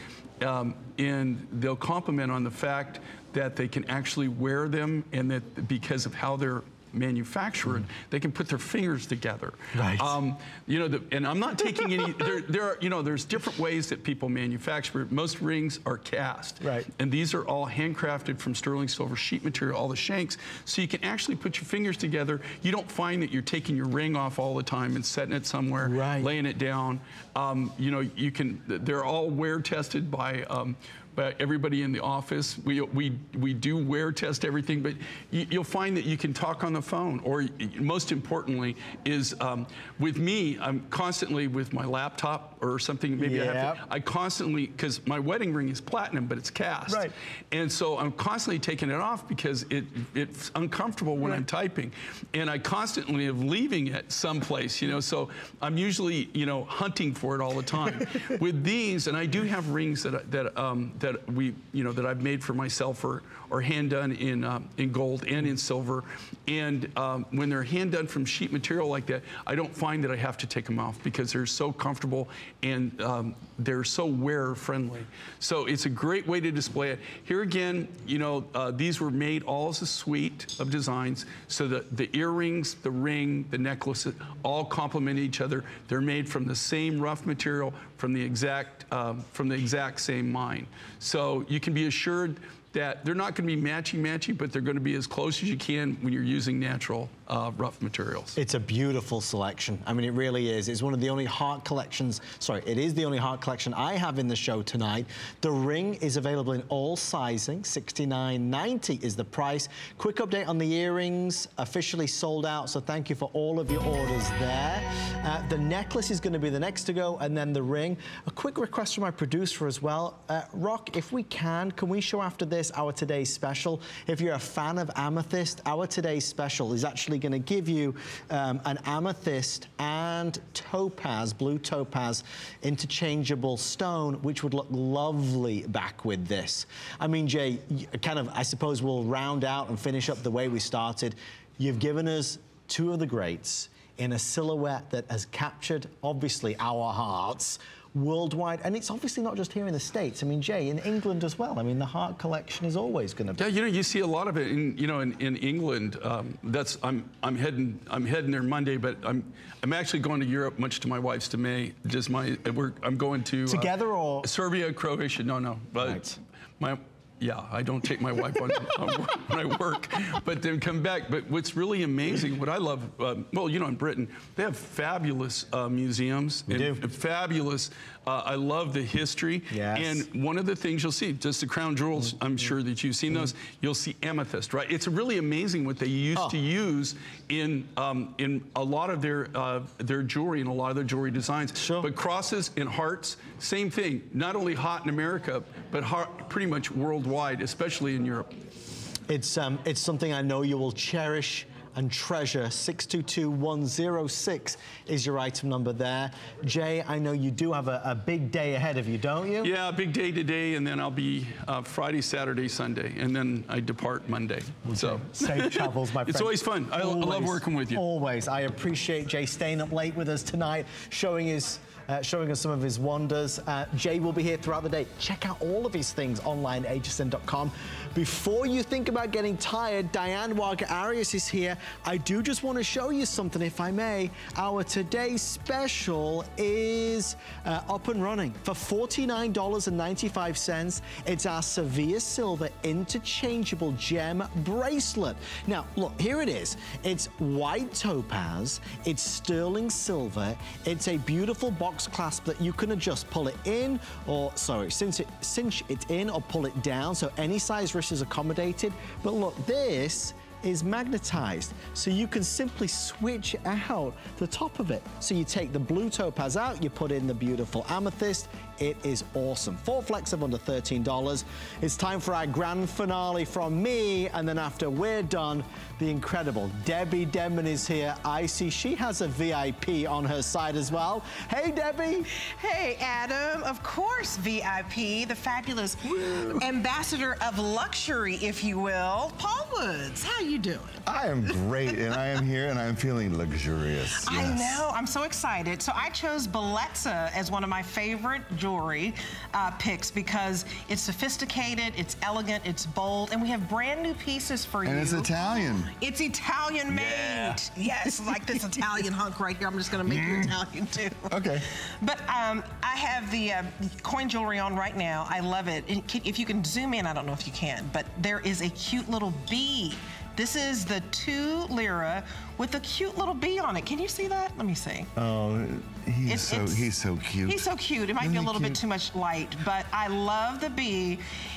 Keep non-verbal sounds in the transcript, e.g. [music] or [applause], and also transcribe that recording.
um, and they'll compliment on the fact that they can actually wear them and that because of how they're manufactured, they can put their fingers together. Right. Um, you know, the, and I'm not taking any, there, there are, you know, there's different ways that people manufacture. Most rings are cast. Right. And these are all handcrafted from sterling silver sheet material, all the shanks. So you can actually put your fingers together. You don't find that you're taking your ring off all the time and setting it somewhere, Right. laying it down. Um, you know, you can, they're all wear tested by, um, by everybody in the office. We, we, we do wear test everything, but you, you'll find that you can talk on the phone, or most importantly, is um, with me, I'm constantly with my laptop or something. Maybe I have to, I constantly, because my wedding ring is platinum, but it's cast. Right. And so I'm constantly taking it off because it, it's uncomfortable when I'm typing. And I constantly am leaving it someplace, you know, so I'm usually, you know, hunting for it all the time. [laughs] With these, and I do have rings that, that, um, that we, you know, that I've made for myself or, or hand done in, um, in gold and in silver. And um, when they're hand done from sheet material like that, I don't find that I have to take them off because they're so comfortable and um, they're so wearer friendly. So it's a great way to display it. Here again, you know, uh, these were made all as a suite of designs. So that the earrings, the ring, the necklace, all complement each other. They're made from the same rough material, from the exact, um, from the exact same mine. So you can be assured that they're not going to be matchy-matchy, but they're going to be as close as you can when you're using natural uh, rough materials. It's a beautiful selection. I mean, it really is. It's one of the only heart collections, sorry, it is the only heart collection I have in the show tonight. The ring is available in all sizing, $69.90 is the price. Quick update on the earrings, officially sold out, so thank you for all of your orders there. Uh, the necklace is gonna be the next to go, and then the ring. A quick request from my producer as well. Uh, Rock, if we can, can we show after this our today's special? If you're a fan of amethyst, our today's special is actually going to give you um, an amethyst and topaz, blue topaz, interchangeable stone, which would look lovely back with this. I mean, Jay, kind of, I suppose we'll round out and finish up the way we started. You've given us two of the greats in a silhouette that has captured, obviously, our hearts worldwide. And it's obviously not just here in the States. I mean, Jay, in England as well. I mean, the heart collection is always going to be. Yeah, you know, you see a lot of it in, you know, in, in England. Um, that's I'm I'm heading I'm heading there Monday, but I'm I'm actually going to Europe, much to my wife's dismay. Just my we're I'm going to uh, Together or- Serbia, Croatia? No, no, but Right. my yeah, I don't take my wife on, [laughs] on when I work, but then come back. But what's really amazing, what I love, uh, well, you know, in Britain, they have fabulous uh, museums We and do. fabulous. Uh, I love the history. Yes. And one of the things you'll see, just the crown jewels, I'm sure that you've seen those. You'll see amethyst, right? It's really amazing what they used Oh. to use in um, in a lot of their uh, their jewelry and a lot of their jewelry designs. Sure. But crosses and hearts, same thing. Not only hot in America, but heart, pretty much worldwide, especially in Europe. It's, um, it's something I know you will cherish and treasure. 622106 is your item number there. Jay, I know you do have a, a big day ahead of you, don't you? Yeah, big day today, and then I'll be uh, Friday, Saturday, Sunday, and then I depart Monday. So Safe [laughs] travels, my friend. It's always fun. I, I love working with you. Always. I appreciate Jay staying up late with us tonight, showing his. Uh, showing us some of his wonders. Uh, Jay will be here throughout the day. Check out all of his things online at hsn.com. Before you think about getting tired, Diane Warga-Arias is here. I do just want to show you something, if I may. Our today's special is uh, up and running for $49.95. It's our Sevilla Silver interchangeable gem bracelet. Now, look, here it is. It's white topaz, it's sterling silver, it's a beautiful box clasp that you can adjust, pull it in, or sorry, cinch it, cinch it in or pull it down, so any size wrist is accommodated. But look, this is magnetized. So you can simply switch out the top of it. So you take the blue topaz out, you put in the beautiful amethyst. It is awesome. Four flex of under $13. It's time for our grand finale from me. And then after we're done, the incredible Debbie Denman is here. I see she has a VIP on her side as well. Hey, Debbie. Hey, Adam. Of course, VIP, the fabulous ambassador of luxury, if you will. Paul Woods, how you doing? I am great, and I am here, and I'm feeling luxurious. I know. I'm so excited. So I chose Bellezza as one of my favorite jewelry uh, picks because it's sophisticated, it's elegant, it's bold, and we have brand new pieces for you. And it's Italian. It's Italian made. Yeah. Yes, like this [laughs] Italian hunk right here. I'm just gonna make you Italian too. Okay. But um, I have the uh, coin jewelry on right now. I love it. If you can zoom in, I don't know if you can, but there is a cute little bee. This is the two lira with a cute little bee on it. Can you see that? Let me see. Oh, he's It's- so it's- he's so cute. He's so cute. It might Isn't be a little bit too much light, but I love the bee.